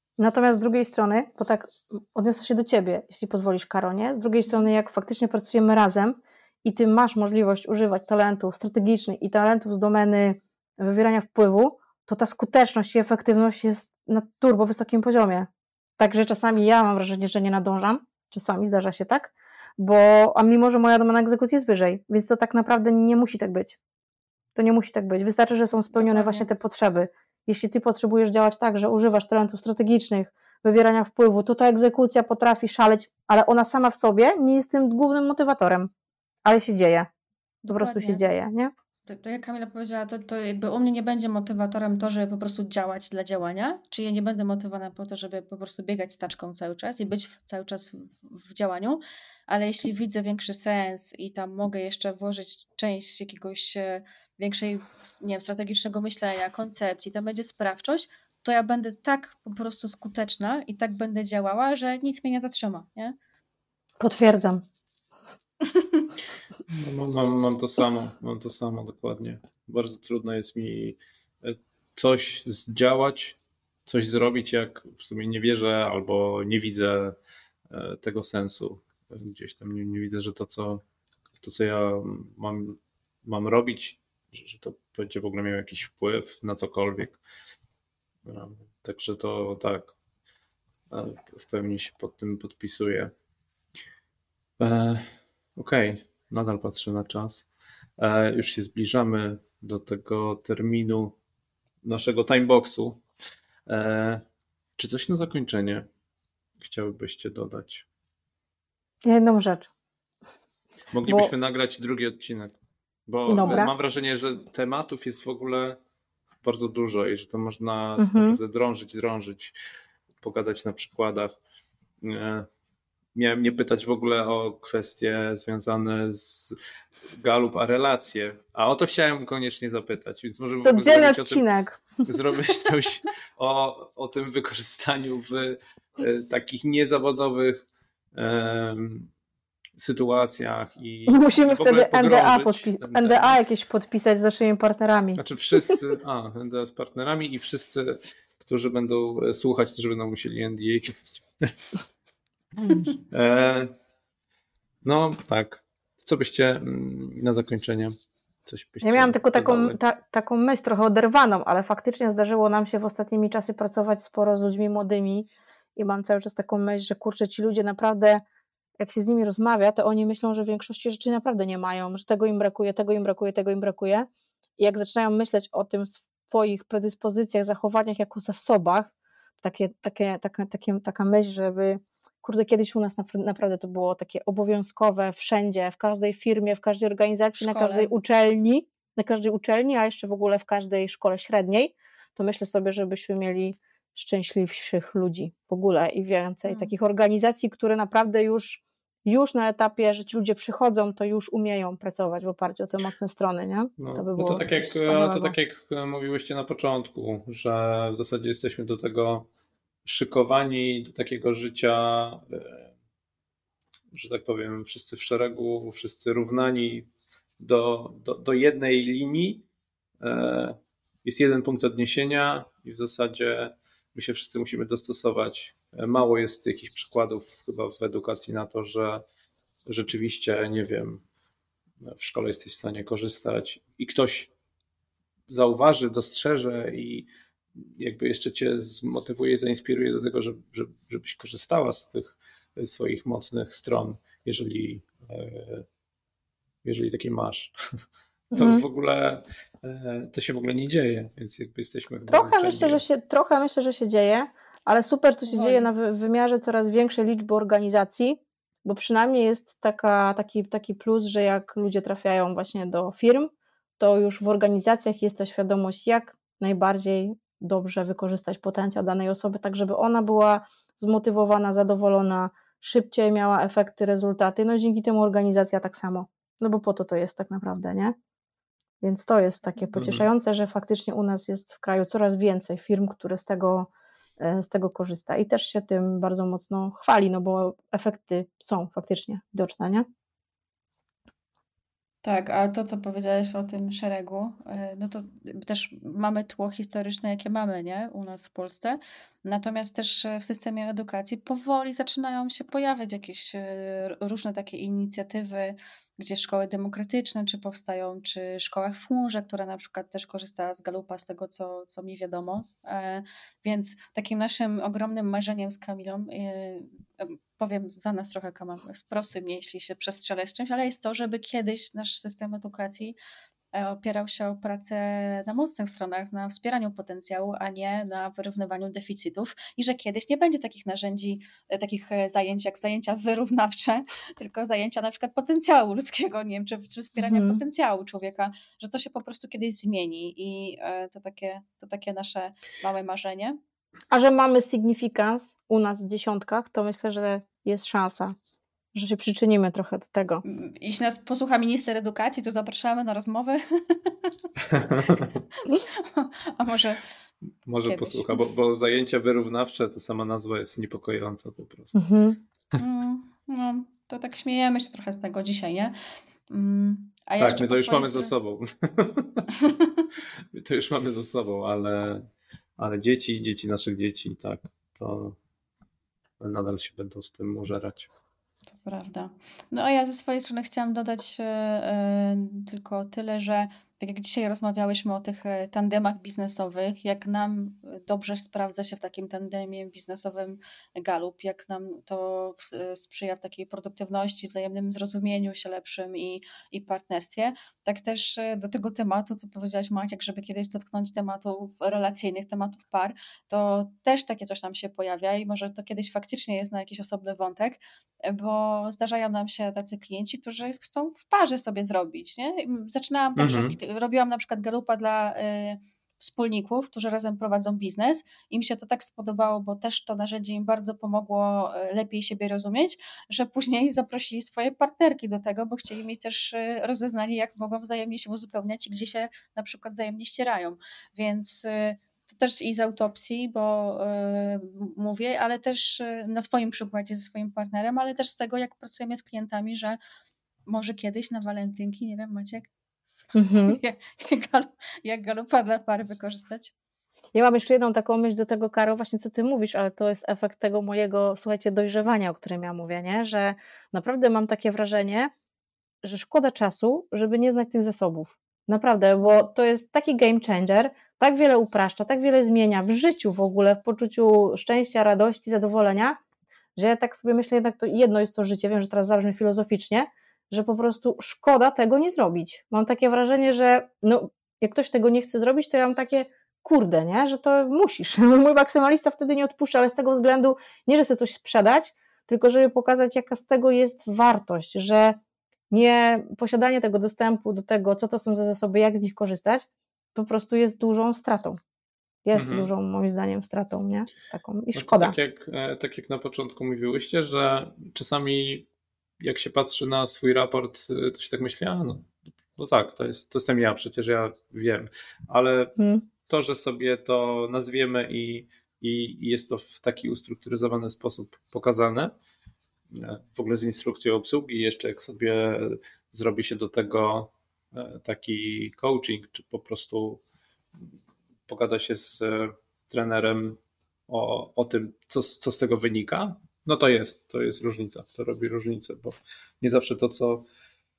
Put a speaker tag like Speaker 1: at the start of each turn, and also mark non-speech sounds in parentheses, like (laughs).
Speaker 1: Natomiast z drugiej strony, bo tak odniosę się do ciebie, jeśli pozwolisz, Karonie, z drugiej strony, jak faktycznie pracujemy razem i ty masz możliwość używać talentów strategicznych i talentów z domeny wywierania wpływu, to ta skuteczność i efektywność jest na turbo wysokim poziomie. Także czasami ja mam wrażenie, że nie nadążam, czasami zdarza się tak, bo, a mimo, że moja domena egzekucji jest wyżej, więc to tak naprawdę nie musi tak być. To nie musi tak być. Wystarczy, że są spełnione właśnie te potrzeby jeśli ty potrzebujesz działać tak, że używasz talentów strategicznych, wywierania wpływu, to ta egzekucja potrafi szaleć, ale ona sama w sobie nie jest tym głównym motywatorem. Ale się dzieje. Po prostu się dzieje, nie?
Speaker 2: to jak Kamila powiedziała, to, to jakby u mnie nie będzie motywatorem to, żeby po prostu działać dla działania, czy ja nie będę motywowana po to, żeby po prostu biegać staczką cały czas i być w, cały czas w, w, działaniu, ale jeśli widzę większy sens i tam mogę jeszcze włożyć część jakiegoś e, większej, nie wiem, strategicznego myślenia, koncepcji, tam będzie sprawczość, to ja będę tak po prostu skuteczna i tak będę działała, że nic mnie nie zatrzyma, nie?
Speaker 1: Potwierdzam.
Speaker 3: No, mam, mam to samo, mam to samo dokładnie. Bardzo trudno jest mi e, coś zdziałać, coś zrobić, jak w sumie nie wierzę albo nie widzę e, tego sensu. Gdzieś tam nie, nie widzę, że to co, to, co ja mam, mam robić, że, że to będzie w ogóle miało jakiś wpływ na cokolwiek. Także to tak, e, w pełni się pod tym podpisuję. Okej, okay. nadal patrzę na czas. E, już się zbliżamy do tego terminu naszego timeboxu. E, czy coś na zakończenie chciałybyście dodać?
Speaker 1: Jedną rzecz.
Speaker 3: Moglibyśmy bo... nagrać drugi odcinek, bo Dobra. mam wrażenie, że tematów jest w ogóle bardzo dużo i że to można mhm. naprawdę drążyć, drążyć, pogadać na przykładach. Miałem nie pytać w ogóle o kwestie związane z Galup, a relacje. A o to chciałem koniecznie zapytać, więc może
Speaker 1: to dzielny odcinek.
Speaker 3: Tym, (laughs) zrobić coś o, o tym wykorzystaniu w e, takich niezawodowych sytuacjach i
Speaker 1: musimy wtedy NDA, NDA jakieś podpisać z naszymi partnerami.
Speaker 3: Znaczy wszyscy, a NDA z partnerami i wszyscy, którzy będą słuchać, też będą musieli NDA. (laughs) E, no tak. Co byście mm, na zakończenie? Coś byście
Speaker 1: ja miałam tylko taką, ta, taką myśl trochę oderwaną, ale faktycznie zdarzyło nam się w ostatnimi czasy pracować sporo z ludźmi młodymi i mam cały czas taką myśl, że kurczę, ci ludzie naprawdę, jak się z nimi rozmawia, to oni myślą, że większości rzeczy naprawdę nie mają, że tego im brakuje, tego im brakuje, tego im brakuje. I jak zaczynają myśleć o tym swoich predyspozycjach, zachowaniach jako zasobach, takie, takie, taka, takie, taka myśl, żeby kurde, kiedyś u nas naprawdę to było takie obowiązkowe wszędzie, w każdej firmie, w każdej organizacji, na każdej uczelni, na każdej uczelni, a jeszcze w ogóle w każdej szkole średniej, to myślę sobie, żebyśmy mieli szczęśliwszych ludzi w ogóle i więcej hmm. takich organizacji, które naprawdę już już na etapie, że ci ludzie przychodzą, to już umieją pracować w oparciu o te mocne strony, nie?
Speaker 3: No, to, by było no to, tak jak, to tak jak mówiłyście na początku, że w zasadzie jesteśmy do tego szykowani do takiego życia, e, że tak powiem, wszyscy w szeregu, wszyscy równani do, do, do jednej linii. E, jest jeden punkt odniesienia i w zasadzie my się wszyscy musimy dostosować. Mało jest jakichś przykładów chyba w edukacji na to, że rzeczywiście, nie wiem, w szkole jesteś w stanie korzystać i ktoś zauważy, dostrzeże i jakby jeszcze cię zmotywuje, zainspiruje do tego, żeby, żebyś korzystała z tych swoich mocnych stron, jeżeli, e, jeżeli takie masz. (laughs) To mhm. w ogóle e, to się w ogóle nie dzieje, więc jakby jesteśmy
Speaker 1: trochę myślę, że się Trochę myślę, że się dzieje, ale super, to się dzieje na wymiarze coraz większej liczby organizacji, bo przynajmniej jest taka, taki, taki plus, że jak ludzie trafiają właśnie do firm, to już w organizacjach jest ta świadomość, jak najbardziej dobrze wykorzystać potencjał danej osoby, tak żeby ona była zmotywowana, zadowolona, szybciej miała efekty, rezultaty. No i dzięki temu organizacja tak samo. No bo po to to jest tak naprawdę, nie? Więc to jest takie mhm. pocieszające, że faktycznie u nas jest w kraju coraz więcej firm, które z tego, z tego korzysta i też się tym bardzo mocno chwali, no bo efekty są faktycznie widoczne, nie?
Speaker 2: Tak, a to, co powiedziałeś o tym szeregu, e, no to też mamy tło historyczne, jakie mamy, nie, u nas w Polsce. Natomiast też e, w systemie edukacji powoli zaczynają się pojawiać jakieś e, różne takie inicjatywy, gdzie szkoły demokratyczne czy powstają, czy szkoła w chmurze, która na przykład też korzysta z Galupa, z tego co, co mi wiadomo. Więc takim naszym ogromnym marzeniem z Kamilą powiem za nas trochę, Kama, sprostuj mnie, jeśli się przestrzelę z czymś, ale jest to, żeby kiedyś nasz system edukacji e, opierał się o pracę na mocnych stronach, na wspieraniu potencjału, a nie na wyrównywaniu deficytów i że kiedyś nie będzie takich narzędzi, e, takich e, zajęć jak zajęcia wyrównawcze, (laughs) tylko zajęcia na przykład potencjału ludzkiego, nie wiem, czy, czy wspierania mhm. potencjału człowieka, że to się po prostu kiedyś zmieni i to takie, to takie nasze małe marzenie.
Speaker 1: A że mamy significance u nas w dziesiątkach, to myślę, że jest szansa że się przyczynimy trochę do tego.
Speaker 2: Jeśli nas posłucha minister edukacji, to zapraszamy na rozmowę. (laughs) A może.
Speaker 3: Może kiedyś. posłucha, bo, bo, zajęcia wyrównawcze to sama nazwa jest niepokojąca po prostu. Mhm.
Speaker 2: Mm, no, to tak śmiejemy się trochę z tego dzisiaj, nie?
Speaker 3: Mm, a tak, my to już mamy ze sobą. my to już mamy ze sobą, ale, ale dzieci, dzieci naszych dzieci, tak, to nadal się będą z tym użerać.
Speaker 2: To prawda. No a ja ze swojej strony chciałam dodać yy, tylko tyle, że tak jak dzisiaj rozmawiałyśmy o tych e, tandemach biznesowych, jak nam dobrze sprawdza się w takim tandemie biznesowym Galup, jak nam to sprzyja w takiej produktywności, wzajemnym zrozumieniu się lepszym i, i partnerstwie, tak też e, do tego tematu, co powiedziałaś Maciek, żeby kiedyś dotknąć tematów relacyjnych, tematów par, to też takie coś nam się pojawia i może to kiedyś faktycznie jest na jakiś osobny wątek, bo zdarzają nam się tacy klienci, którzy chcą w parze sobie zrobić, nie? Zaczynałam tak, mhm. że robiłam na przykład galupa dla y, wspólników, którzy razem prowadzą biznes. Im się to tak spodobało, bo też to narzędzie im bardzo pomogło y, lepiej siebie rozumieć, że później zaprosili swoje partnerki do tego, bo chcieli mieć też y, rozeznanie, jak mogą wzajemnie się uzupełniać i gdzie się na przykład wzajemnie ścierają. Więc to też i z autopsji, bo mówię, ale też na swoim przykładzie ze swoim partnerem, ale też z tego, jak pracujemy z klientami, że może kiedyś na walentynki, nie wiem, Maciek, Mhm. (laughs) jak, jak galupa dla pary wykorzystać.
Speaker 1: Ja mam jeszcze jedną taką myśl do tego, Karo, właśnie co ty mówisz, ale to jest efekt tego mojego, słuchajcie, dojrzewania, o którym ja mówię, nie? że naprawdę mam takie wrażenie, że szkoda czasu, żeby nie znać tych zasobów. Naprawdę, bo to jest taki game changer, tak wiele upraszcza, tak wiele zmienia w życiu w ogóle, w poczuciu szczęścia, radości, zadowolenia, że ja tak sobie myślę, jednak to jedno jest to życie, wiem, że teraz zabrzmi filozoficznie, że po prostu szkoda tego nie zrobić. Mam takie wrażenie, że no, jak ktoś tego nie chce zrobić, to ja mam takie kurde, nie? że to musisz. (laughs) Mój maksymalista wtedy nie odpuszcza, ale z tego względu nie, że chcę coś sprzedać, tylko żeby pokazać, jaka z tego jest wartość, że nie posiadanie tego dostępu do tego, co to są za zasoby, jak z nich korzystać, po prostu jest dużą stratą. Jest mhm. dużą, moim zdaniem, stratą, nie? Taką i no szkoda.
Speaker 3: tak, jak, e, tak jak na początku mówiłyście, że czasami jak się patrzy na swój raport, y, to się tak myśli, a no, no tak, to, jest, to jestem ja, przecież ja wiem, ale hmm. to, że sobie to nazwiemy i, i, i jest to w taki ustrukturyzowany sposób pokazane, e, w ogóle z instrukcją obsługi, jeszcze jak sobie zrobi się do tego e, taki coaching, czy po prostu pogada się z e, trenerem o, o tym, co, co z tego wynika, no to jest, to jest różnica, to robi różnicę, bo nie zawsze to, co,